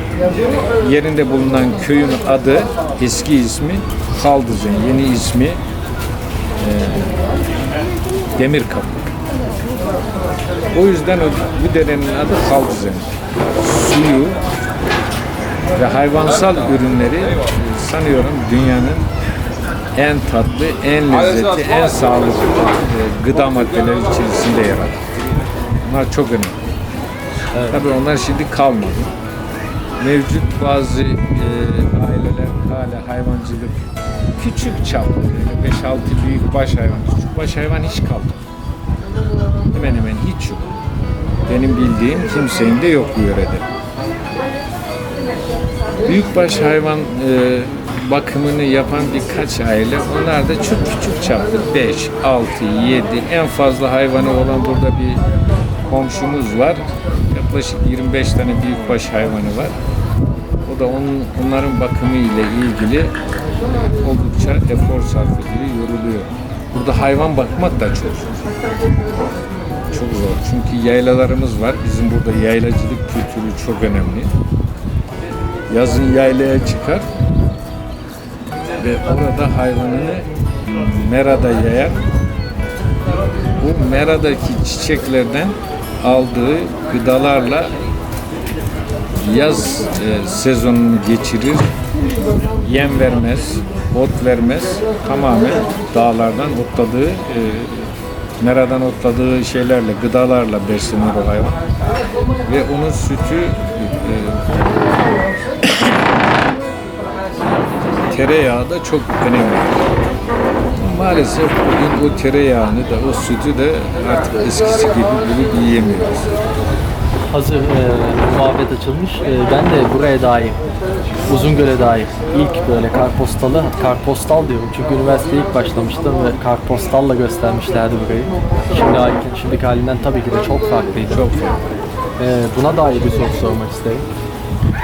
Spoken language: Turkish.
yerinde bulunan köyün adı eski ismi Haldizen, yeni ismi e, Demirkapı. O yüzden o, bu derenin adı Haldizen. Suyu ve hayvansal ürünleri sanıyorum dünyanın en tatlı, en lezzetli, en sağlıklı e, gıda maddeleri içerisinde yer alır. Bunlar çok önemli. Tabii onlar şimdi kalmadı. Mevcut bazı e, aileler hala hayvancılık küçük çaplı, böyle 5-6 büyük baş hayvan, küçük baş hayvan hiç kalmadı. Hemen hemen hiç yok. Benim bildiğim kimsenin de yok bu yörede. Büyükbaş hayvan e, bakımını yapan birkaç aile, onlar da çok küçük çaplı, 5, 6, 7, en fazla hayvanı olan burada bir komşumuz var. Yaklaşık 25 tane büyükbaş hayvanı var. O da onun, onların bakımı ile ilgili oldukça efor sarf ediyor, yoruluyor. Burada hayvan bakmak da çok zor. Çok zor. Çünkü yaylalarımız var. Bizim burada yaylacılık kültürü çok önemli. Yazın yaylaya çıkar ve orada hayvanını merada yayar. Bu meradaki çiçeklerden aldığı gıdalarla yaz e, sezonunu geçirir. Yem vermez, ot vermez. Tamamen dağlardan otladığı, e, meradan otladığı şeylerle, gıdalarla beslenir o hayvan. Ve onun sütü e, tereyağı da çok önemli. Maalesef bugün o tereyağını da o sütü de artık eskisi gibi bulup yiyemiyoruz. Hazır e, muhabbet açılmış. E, ben de buraya dair, Uzungöl'e dair ilk böyle kartpostalı, kartpostal diyorum çünkü üniversiteye ilk başlamıştım ve kartpostalla göstermişlerdi burayı. Şimdi şimdiki halinden tabii ki de çok farklıydı. Çok farklı. E, buna dair bir soru sormak isterim.